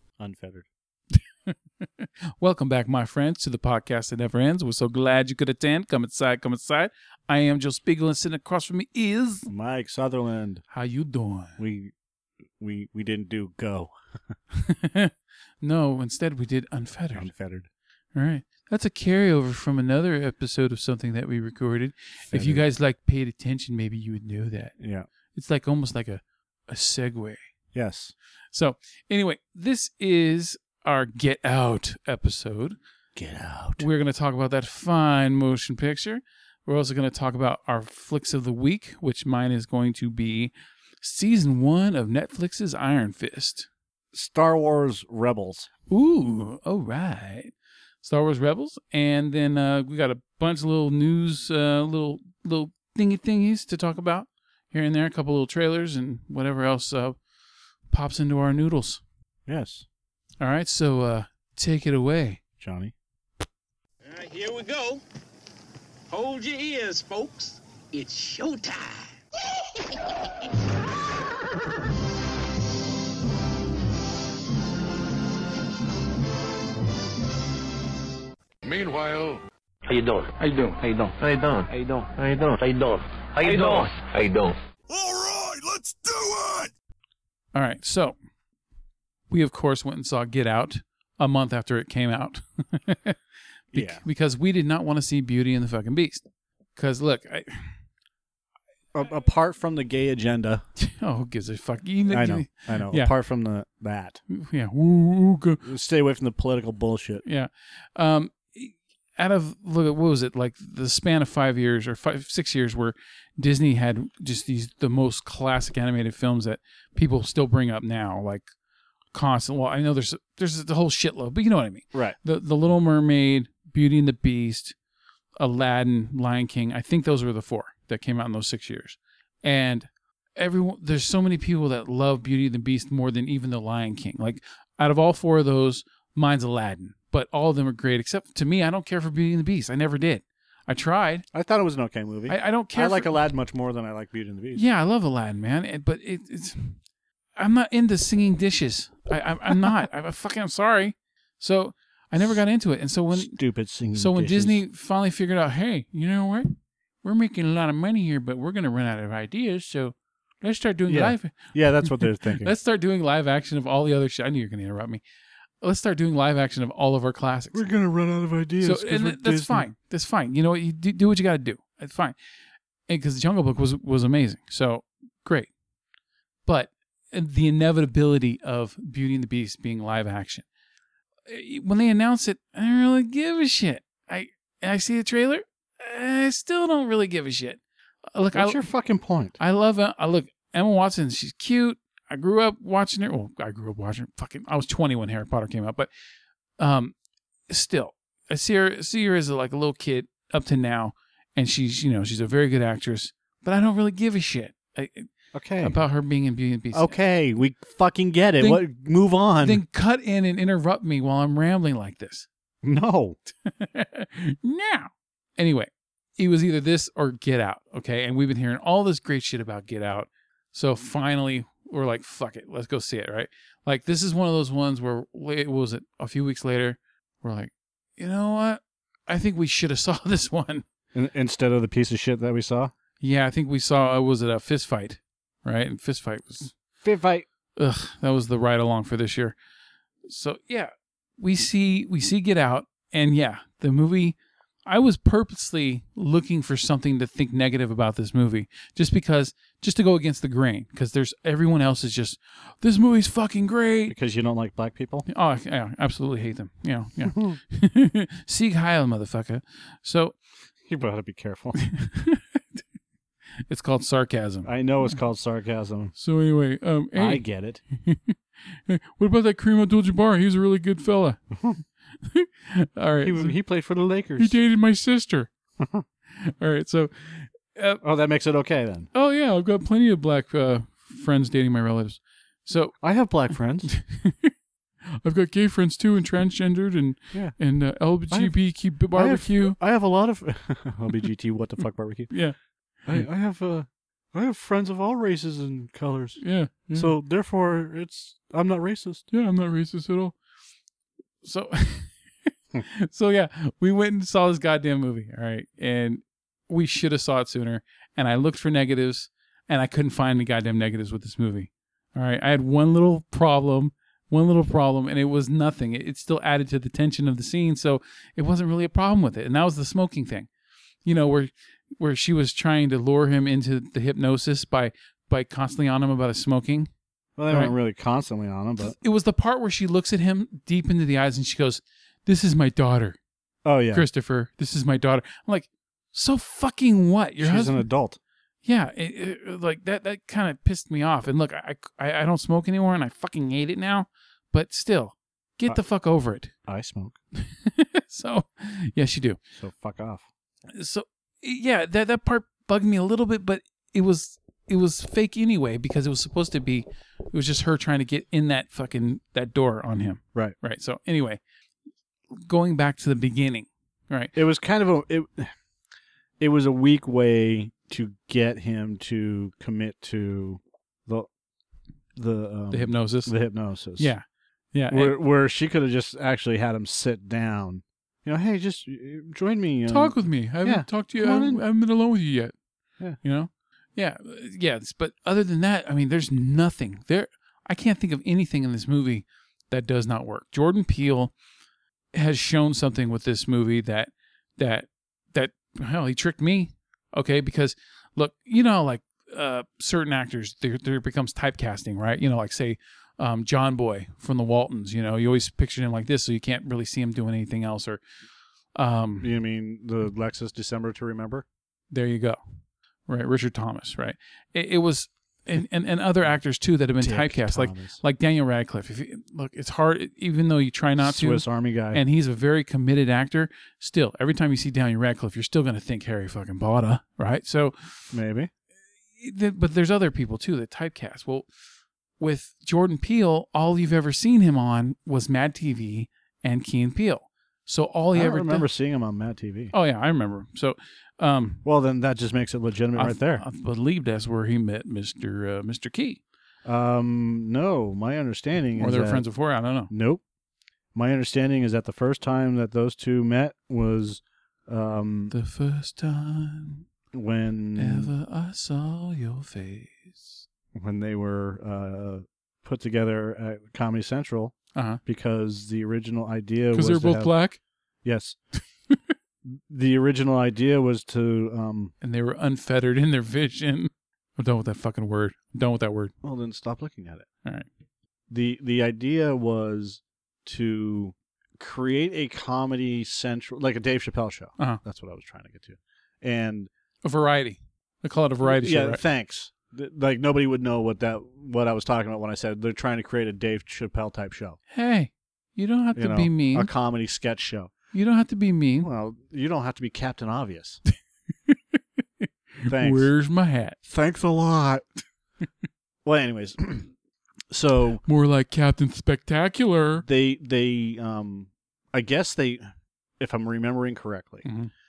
Unfettered. Welcome back, my friends, to the podcast that never ends. We're so glad you could attend. Come inside, come inside. I am Joe Spiegel, and sitting across from me is Mike Sutherland. how you doing? We we we didn't do go no, instead we did unfettered. unfettered. All right, that's a carryover from another episode of something that we recorded. If Fettered. you guys like paid attention, maybe you would know that yeah it's like almost like a a segue. yes So anyway, this is our Get Out episode. get out. We're going to talk about that fine motion picture. We're also going to talk about our flicks of the week, which mine is going to be season one of Netflix's Iron Fist. Star Wars Rebels. Ooh, all right. Star Wars Rebels, and then uh, we got a bunch of little news, uh, little little thingy thingies to talk about here and there. A couple little trailers and whatever else uh, pops into our noodles. Yes, All right, so uh, take it away. Johnny. All right, here we go. Hold your ears, folks. It's showtime. Meanwhile, How you doing? How you doing? How you doing? How you doing? How you doing? How you doing? How you doing? How you doing? How you doing? All right, so we of course went and saw Get Out a month after it came out. Bec- Yeah. because we did not want to see Beauty and the fucking Beast. Because look, I, A- apart from the gay agenda, oh, who gives a fuck? You- I know, I know. Yeah. Apart from the that, Yeah, woo, woo, go- stay away from the political bullshit. yeah. Um, out of look, what was it like? The span of five years or five six years where Disney had just these the most classic animated films that people still bring up now, like constant. Well, I know there's there's the whole shitload, but you know what I mean. Right. the the Little Mermaid, Beauty and the Beast, Aladdin, Lion King. I think those were the four that came out in those six years. And everyone, there's so many people that love Beauty and the Beast more than even the Lion King. Like out of all four of those, mine's Aladdin. But all of them are great, except to me, I don't care for Beauty and the Beast. I never did. I tried. I thought it was an okay movie. I, I don't care. I like for, Aladdin much more than I like Beauty and the Beast. Yeah, I love Aladdin, man. It- but it, it's, I'm not into singing dishes. I, I, I'm not. I'm fucking. I'm sorry. So I never got into it. And so when Stupid singing. so when dishes. Disney finally figured out, hey, you know what? We're making a lot of money here, but we're going to run out of ideas. So let's start doing Yeah. live. yeah, that's what they're thinking. Let's start doing live action of all the other shit. I knew you were going to interrupt me. Let's start doing live action of all of our classics. we're gonna run out of ideas. so 'cause and we're th- that's Disney. fine. That's fine. You know what? You do, do what you got to do. It's fine. Because the Jungle Book was was amazing. So great. But uh, the inevitability of Beauty and the Beast being live action. Eh, When they announce it, I don't really give a shit. I and I see the trailer, I still don't really give a shit. Uh, Look, I, What's your fucking point? I love. uh, I look Emma Watson. She's cute. I grew up watching her. Well, I grew up watching. Fucking, I was 20 when Harry Potter came out, but um, still, uh, I see her. See her as a, like a little kid up to now, and she's you know she's a very good actress. But I don't really give a shit I, Okay. about her being in Beauty and the Beast. Okay, we fucking get it. Then- what? Move Oh, on. Then cut in and interrupt me while I'm rambling like this. no. now, anyway, it was either this or Get Out. Okay, and we've been hearing all this great shit about Get Out, so finally we're like, fuck it, let's go see it. Right? Like this is one of those ones where wait, what was it? A few weeks later, we're like, you know what? I think we should have saw this one. In- instead of the piece of shit that we saw. Yeah, I think we saw. Uh, was it a fist fight? Right? And fist fight was Fifth fight. ugh, that was the ride along for this year. So yeah, we see we see Get Out, and yeah, the movie. I was purposely looking for something to think negative about this movie, just because, just to go against the grain, because there's everyone else is just this movie's fucking great. Because you don't like black people? Oh, I, I absolutely hate them. Yeah, yeah. Sieg Heil, motherfucker. So You better be careful. it's called sarcasm. I know it's called sarcasm. So anyway, um, hey, I get it. Hey, what about that Kareem Abdul-Jabbar? He's a really good fella. All right, He, he played for the He Lakers. dated my sister. All right. So, Oh, that makes it okay then. oh yeah, I've got plenty of black uh, friends dating my relatives. So I have black friends. I've got gay friends too, and transgendered, and Yeah. and uh, LGBTQ barbecue. I have, I have a lot of LBGT. What the fuck barbecue? yeah, I, I have uh, I have friends of all races and colors. yeah, yeah. So therefore, it's I'm not racist. yeah, I'm not racist at all. So, so yeah, we went and saw this goddamn movie. All right, and we should have saw it sooner. And I looked for negatives, and I couldn't find the goddamn negatives with this movie. All right, I had one little problem, one little problem, and it was nothing. It, it still added to the tension of the scene, so it wasn't really a problem with it. And that was the smoking thing, you know, where where she was trying to lure him into the hypnosis by by constantly on him about his smoking Well, they Right. weren't really constantly on them, but it was the part where she looks at him deep into the eyes and she goes, "This is my daughter, oh yeah, Christopher. This is my daughter." I'm like, "So fucking what? Your she's husband?" an adult. yeah, it, it- like that. That kind of pissed me off. And look, I, I I don't smoke anymore, and I fucking hate it now. But still, get Uh, the fuck over it. I smoke, so, yes, you do. so fuck off. so yeah that that part bugged me a little bit but it was it was fake anyway because it was supposed to be it was just her trying to get in that fucking that door on him Right. right so anyway going back to the beginning right It was kind of a it. It was a weak way to get him to commit to the the um, the hypnosis the hypnosis. yeah yeah and where where she could have just actually had him sit down. You know, hey, just uh, join me. um, talk with me i haven't yeah, talked to you come I on haven't, in. I haven't been alone with you yet Yeah. you know yeah uh, yes but other than that i mean there's nothing there i can't think of anything in this movie that does not work jordan peele has shown something with this movie that that that hell he tricked me okay because look you know like uh certain actors there there becomes typecasting right you know like say um john boy from the waltons you know you always picture him like this so you can't really see him doing anything else or um You mean the Lexus December to remember? there you go right richard thomas right it, it was and, and and other actors too that have been Dick typecast like Thomas. like daniel radcliffe if you, look it's hard even though you try not Swiss to Army guy. and he's a very committed actor still every time you see daniel radcliffe you're still going to think harry fucking Potter, right so maybe. th- but there's other people too that typecast. Well, with Jordan Peele, all you've ever seen him on was Mad TV and Key and Peele. So all he I don't ever remember did- seeing him on Matt TV. oh yeah, I remember. So, um, Well, then that just makes it legitimate I- right there. I believe that's where he met Mr. Uh, Mr. Key, um, no, my understanding is or uh, they were that- friends before. I don't know. Nope. My understanding is that the first time that those two met was um, The first time when ever I saw your face. when they were uh, put together at Comedy Central Uh huh. because the original idea was uh, Because they're to both have- black Yes. the original idea was to um, and they were unfettered in their vision. I'm done with that fucking word. I'm done with that word. Well, then stop looking at it. All right. The the idea was to create a comedy central, like a Dave Chappelle show. Uh-huh. That's what I was trying to get to. And A variety. I call it a variety yeah, show. Right? thanks. Th- Like nobody would know what that what I was talking about when I said they're trying to create a Dave Chappelle type show. hey, you don't have You to know, be mean. a comedy sketch show. You don't have to be mean. Well, you don't have to be Captain Obvious. thanks. Where's my hat? Thanks a lot. well, anyways, so More like Captain Spectacular. they they um i guess they if i'm remembering correctly Mhm.